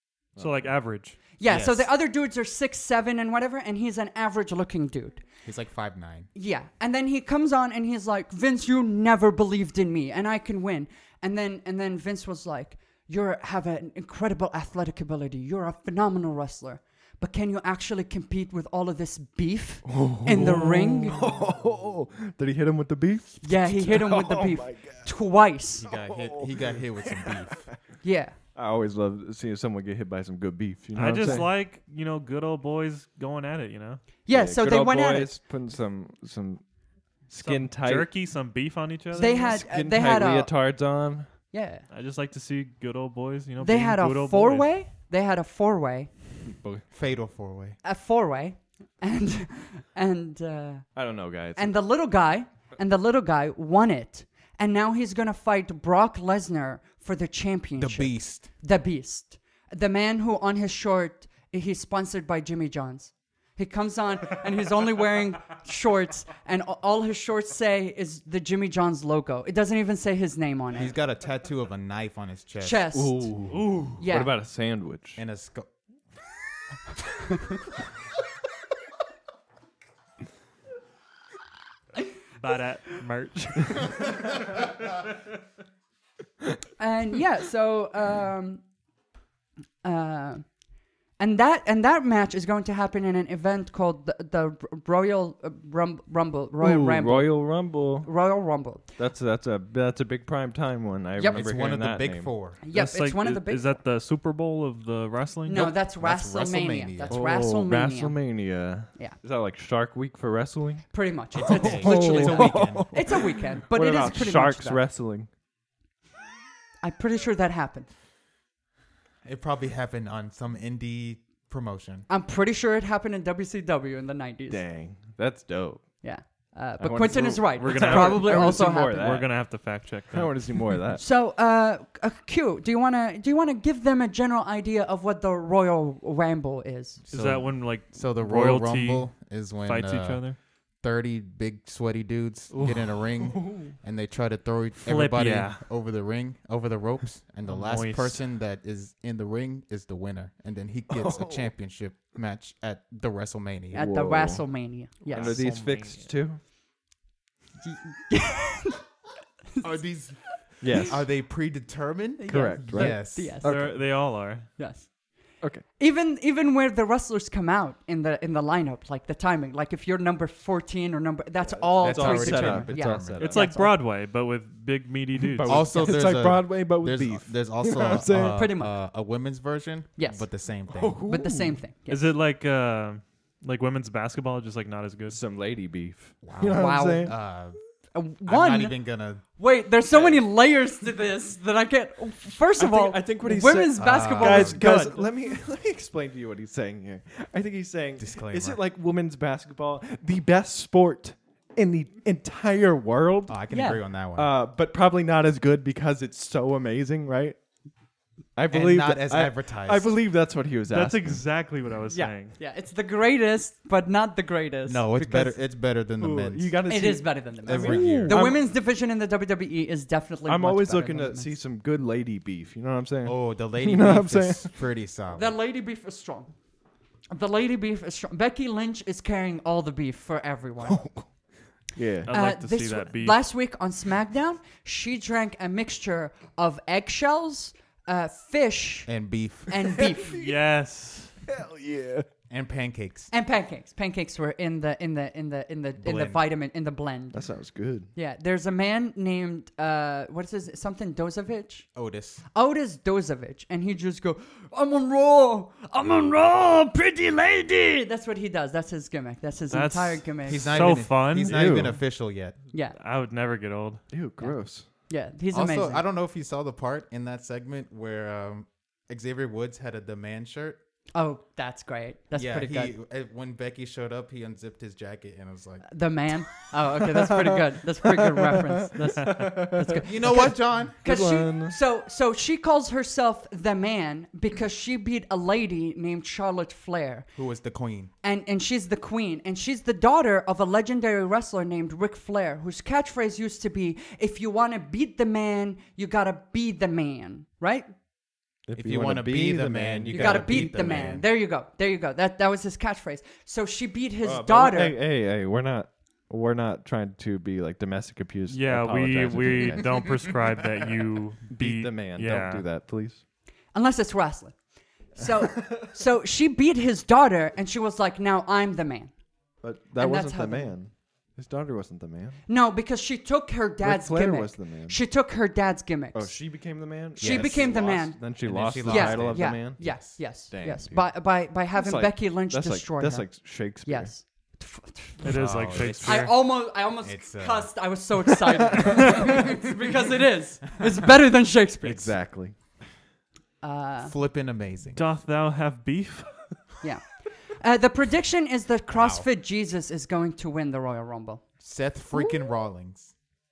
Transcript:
so like average. Yeah, so Yes. the other dudes are six, seven, and whatever, and he's an average looking dude. he's like five nine. Yeah. And then he comes on and he's like, Vince, you never believed in me and I can win. And then and then Vince was like, You have an incredible athletic ability. You're a phenomenal wrestler. But can you actually compete with all of this beef in the ring? Oh, did he hit him with the beef? Yeah, he hit him with the beef twice. He got hit. He got hit with some beef. Yeah. I always love seeing someone get hit by some good beef. You know I what I'm just saying? like you know good old boys going at it. You know, Yeah, so good they old went at it. boys putting some some skin Some tight jerky, some beef on each other. They had uh, skin they had tight a leotards on. yeah. I just like to see good old boys. You know, They being had good a old four boys. way. They had a four way. Fatal four way. a four way and and uh, I don't know, guys. and the little guy and the little guy won it and now he's gonna fight Brock Lesnar for the The championship beast. the beast the man who on his short he's sponsored by Jimmy John's he comes on and he's only wearing shorts and a- all his shorts say is the Jimmy John's logo it doesn't even say his name on it He's got a tattoo of a knife on his chest. chest yeah What about a sandwich? And a skull. Buy that merch. and yeah so um uh and that and that match is going to happen in an event called the, the Royal uh, Rum, Rumble, Royal Ooh, Ramble, Royal Rumble. Royal Rumble. That's that's a that's a big prime time one. I Yep. remember It's one hearing of the that big name. four. Yep, That's it's like- one of i- the big. Is that the Super Bowl of the wrestling? no, that's That's WrestleMania. WrestleMania. That's Oh, WrestleMania. WrestleMania. Yeah. Is that like Shark Week for wrestling? Pretty much. It's, it's Oh. It's literally a that. weekend. It's a weekend, but what it is about pretty sharks much that. wrestling? I'm pretty sure that happened. It probably happened on some indie promotion. I'm pretty sure it happened in WCW in the 90s. Dang, that's dope. Yeah. Uh, I but wanna- Quentin ooh, is right. we're It's gonna have- probably I wanna also see more of happened. that. We're gonna have to fact check I that. want to see more of that. So, uh, uh, Q, do you wanna do you wanna give them a general idea of what the Royal Ramble is? Is that when like So the Royal royalty Rumble is when fights each uh, other? thirty big sweaty dudes get in a ring and they try to throw e-, everybody yeah. over the ring, over the ropes, and the last Moist. person that is in the ring is the winner, and then he gets Oh. a championship match at the WrestleMania. At the Whoa. WrestleMania. and are Yes. these fixed too? are these Yes. are they predetermined? Correct, right? Yes. Yes. They're- They all are. Yes. Okay. Even even where the wrestlers come out in the in the lineup, like the timing, like if you're number 14 or number, that's all That's all already set predetermined. up. It's Yeah. all set up. It's like That's all. Broadway, but with big meaty dudes. But with- Also, it's there's like a- Broadway, but There's, with beef. there's also what I'm a, saying? Oh. uh, Pretty much. a, a women's version. Yes. but the same thing. But the same thing. Yes. Is it like uh, like women's basketball, just like not as good? Some lady beef. Wow. You know what Wow. I'm saying? Uh, Uh, I'm One. not even gonna. Wait, there's so many layers to this that I can't. First I of think- all, I think what he's women's saying- basketball Ah. guys, is good. guys, let me let me explain to you what he's saying here. I think he's saying, Disclaimer. is it like women's basketball, the best sport in the entire world, Oh, I can Yeah. agree on that one. uh, but probably not as good because it's so amazing, right? I believe not as I- advertised. I believe that's what he was That's asking. exactly what I was Yeah. saying. Yeah, it's the greatest, but not the greatest. no, it's because- better. It's better than the Ooh, men's. you got to it see. is better than the men's. every year. The I'm- women's division in the WWE is definitely. I'm much always better looking than to the see men's. some good lady beef. You know what I'm saying? Oh, the lady You know what beef I'm is pretty solid. The lady beef is strong. The lady beef is strong. Becky Lynch is carrying all the beef for everyone. Yeah. I'd like Uh, to this see that w- beef. Last week on SmackDown, she drank a mixture of eggshells, uh, fish, and beef and beef. yes. Hell yeah. and pancakes. And pancakes. Pancakes were in the in the in the in the in the Blend. vitamin in the blend. That sounds good. Yeah, there's a man named uh what is his something Dozovich? Otis. Otis Dozovich, and he just go, I'm on raw, I'm Hmm. on raw, pretty lady. That's what he does. That's his gimmick. That's his That's- entire gimmick. He's not So even, fun. He's not Ew. even official yet. yeah, I would never get old. Ew, gross. yeah, he's also, amazing. I don't know if you saw the part in that segment where um, Xavier Woods had a demand shirt. oh, that's great. That's yeah, pretty he, good. Uh, uh, when Becky showed up, he unzipped his jacket and was like, The man. Oh, okay, that's pretty good. That's pretty good reference. That's, that's good. "You know what, John? Because Good she, one. so so she calls herself the man because she beat a lady named Charlotte Flair, Who was the queen? and and she's the queen, and she's the daughter of a legendary wrestler named Ric Flair, whose catchphrase used to be, "If you want to beat the man, you gotta be the man." Right? If you want to be the man, you, You, gotta, beat, the man. There you go. There you go. That that was his catchphrase. So she beat his Uh, but daughter. Hey, hey, hey, we're not we're not trying to be like domestic abuse. Yeah, we Apologize if you we guys don't prescribe that you beat, beat the man. Yeah. Don't do that, please. unless it's wrestling. So, so she beat his daughter, and she was like, "Now I'm the man." But that And that's wasn't how the the- man. His daughter wasn't the man. No, because she took her dad's Flair gimmick. was the man. She took her dad's gimmicks. Oh, she became the man. She became the lost- man. Then she And then lost she the lost title it. of yeah, the man. Yes, yes, Damn, yes. dude. By by by having That's like- Becky Lynch that's destroy like, That's her. like Shakespeare. yes. It is like Oh, it's- I Shakespeare. almost I almost It's, uh, cussed. I was so excited because it is. It's better than Shakespeare. Exactly. Uh, Flipping amazing." Doth thou have beef? yeah. Uh, the prediction is that CrossFit Jesus is going to win the Royal Rumble. Seth freaking Rollins.